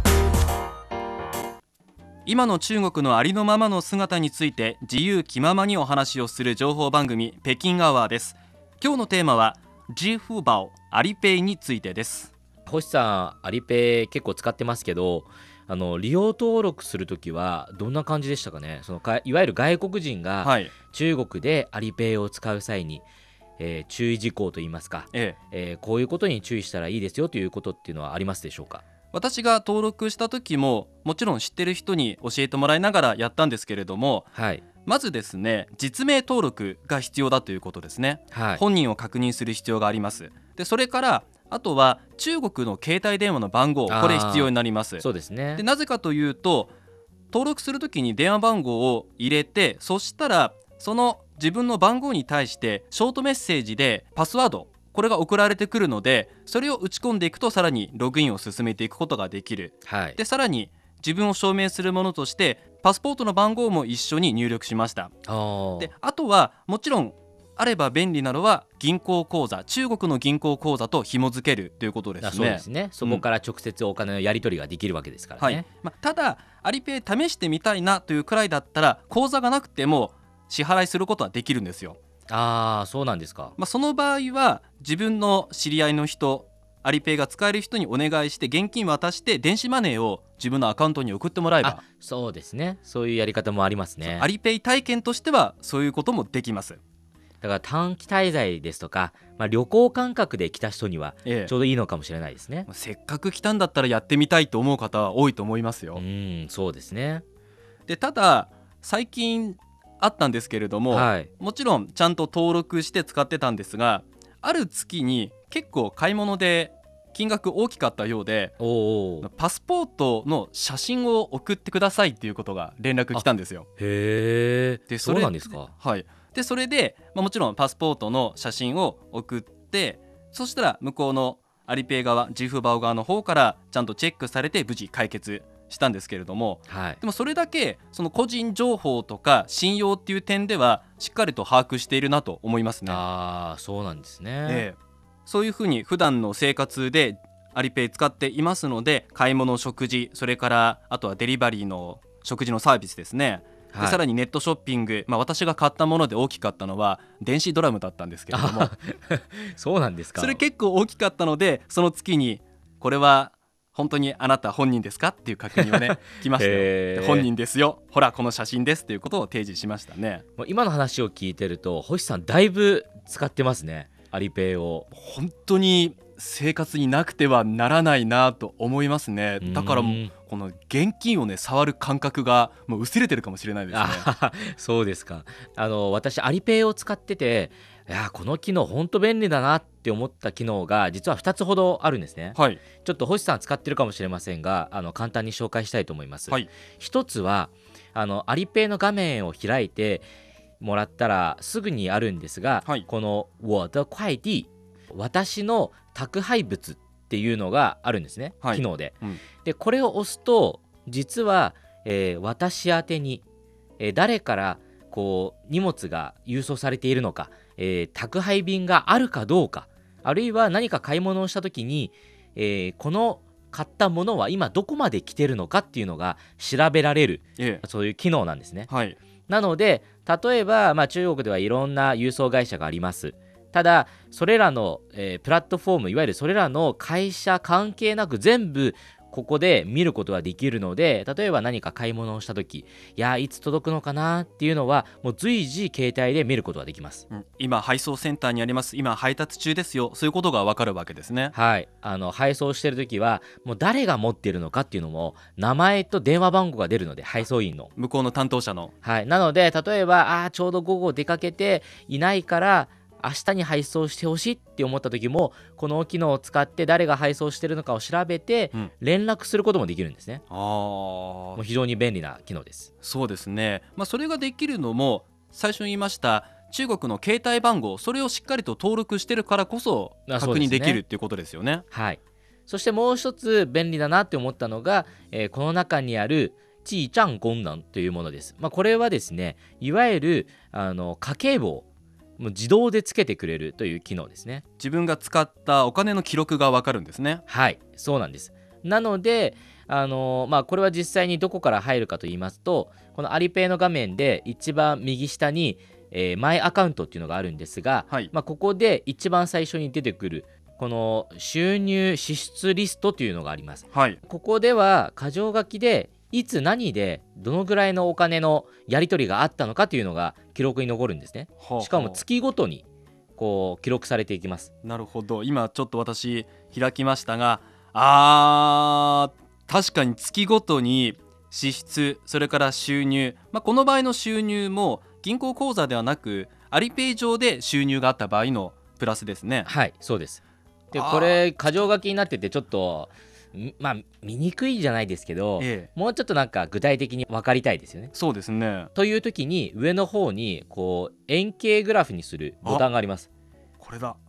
今の中国のありのままの姿について自由気ままにお話をする情報番組北京アワーです今日のテーマは G フーバオアリペイについてです星さん、アリペイ結構使ってますけど、あの利用登録するときはどんな感じでしたかね。そのかいわゆる外国人がはい、中国でアリペイを使う際に、えー注意事項といいますか、ええ、えーこういうことに注意したらいいですよということっていうのはありますでしょうか。私が登録した時ももちろん知ってる人に教えてもらいながらやったんですけれどもはい、まずですね実名登録が必要だということですねはい、本人を確認する必要がありますでそれからあとは中国の携帯電話の番号あーこれ必要になりますそうですねで。なぜかというと登録するときに電話番号を入れてそしたらその自分の番号に対してショートメッセージでパスワードこれが送られてくるのでそれを打ち込んでいくとさらにログインを進めていくことができるはい、でさらに自分を証明するものとしてパスポートの番号も一緒に入力しましたあーであとはもちろんあれば便利なのは銀行口座中国の銀行口座と紐付けるということですね。あそうですね。そこから直接お金のやり取りができるわけですからね。はいまあ、ただアリペイ試してみたいなというくらいだったら口座がなくても支払いすることはできるんですよ。ああ、そうなんですか。まあ、その場合は自分の知り合いの人アリペイが使える人にお願いして現金渡して電子マネーを自分のアカウントに送ってもらえばあ、そうですね。そういうやり方もありますねア。リペイ体験としてはそういうこともできます。だから短期滞在ですとか、まあ、旅行感覚で来た人にはえちょうどいいのかもしれないですねえ、せっかく来たんだったらやってみたいと思う方は多いと思いますよ、うんそうですねでただ最近あったんですけれども、はいもちろんちゃんと登録して使ってたんですがある月に結構買い物で金額大きかったようでおうおうパスポートの写真を送ってくださいっていうことが連絡来たんですよ。へえでそうなんですかはい、でそれで、まあ、もちろんパスポートの写真を送ってそしたら向こうのアリペイ側ジフバオ側の方からちゃんとチェックされて無事解決したんですけれどもはいでもそれだけその個人情報とか信用っていう点ではしっかりと把握しているなと思いますね。ああそうなんですね、ええそういうふうに普段の生活でアリペイ使っていますので買い物食事それからあとはデリバリーの食事のサービスですね、ではいさらにネットショッピング、まあ、私が買ったもので大きかったのは電子ドラムだったんですけ れどもあそうなんですかそれ結構大きかったのでその月にこれは本当にあなた本人ですかっていう確認を ね来ましたよへえで本人ですよほらこの写真ですっていうことを提示しましたねもう今の話を聞いてると星さんだいぶ使ってますねアリペイを本当に生活になくてはならないなと思いますねだからもううんこの現金をね触る感覚がもう薄れてるかもしれないですね。あそうですかあの私アリペイを使ってていやーこの機能ほんと便利だなって思った機能が実は2つほどあるんですねはい、ちょっと星さん使ってるかもしれませんがあの簡単に紹介したいと思います、はい一つはあのアリペイの画面を開いてもらったらすぐにあるんですが、はいこの「我的快递」私の宅配物っていうのがあるんですね、はい機能で、うんでこれを押すと実は、えー私宛てに、えー誰からこう荷物が郵送されているのか、えー宅配便があるかどうかあるいは何か買い物をした時に、えーこの買ったものは今どこまで来てるのかっていうのが調べられるえそういう機能なんですねえ、はい、なので例えば、まあ、中国ではいろんな郵送会社がありますただそれらの、えープラットフォームいわゆるそれらの会社関係なく全部ここで見ることができるので例えば何か買い物をした時いやいつ届くのかなっていうのはもう随時携帯で見ることができますうん今配送センターにあります今配達中ですよそういうことがわかるわけですね。はい、あの配送してる時はもう誰が持ってるのかっていうのも名前と電話番号が出るので配送員の。向こうの担当者のはい、なので例えばあーちょうど午後出かけていないから明日に配送してほしいって思った時もこの機能を使って誰が配送してるのかを調べてうん連絡することもできるんですね。あもうあ非常に便利な機能です。そうですね、まあ、それができるのも最初に言いました中国の携帯番号それをしっかりと登録してるからこそあ確そうです認ねできるっていうことですよね。はい、そしてもう一つ便利だなって思ったのが、えーこの中にある記账功能というものです、まあ、これはですねいわゆるあの家計簿をもう自動でつけてくれるという機能ですね自分が使ったお金の記録がわかるんですね。はいそうなんですなのであのまあ、これは実際にどこから入るかと言いますとこのアリペイの画面で一番右下に、えーマイアカウントっていうのがあるんですが、はい、まあ、ここで一番最初に出てくるこの収入支出リストというのがありますはい、ここでは箇条書きでいつ何でどのぐらいのお金のやり取りがあったのかというのが記録に残るんですね。はあしかもはあ月ごとにこう記録されていきます。なるほど今ちょっと私開きましたがあー確かに月ごとに支出それから収入、まあ、この場合の収入も銀行口座ではなくアリペイ上で収入があった場合のプラスですねはい、そうです。で、あーこれ箇条書きになっててちょっとんまあ見にくいじゃないですけど、ええもうちょっとなんか具体的に分かりたいですよね。そうですねという時に上の方にこう円形グラフにするボタンがあります。これだ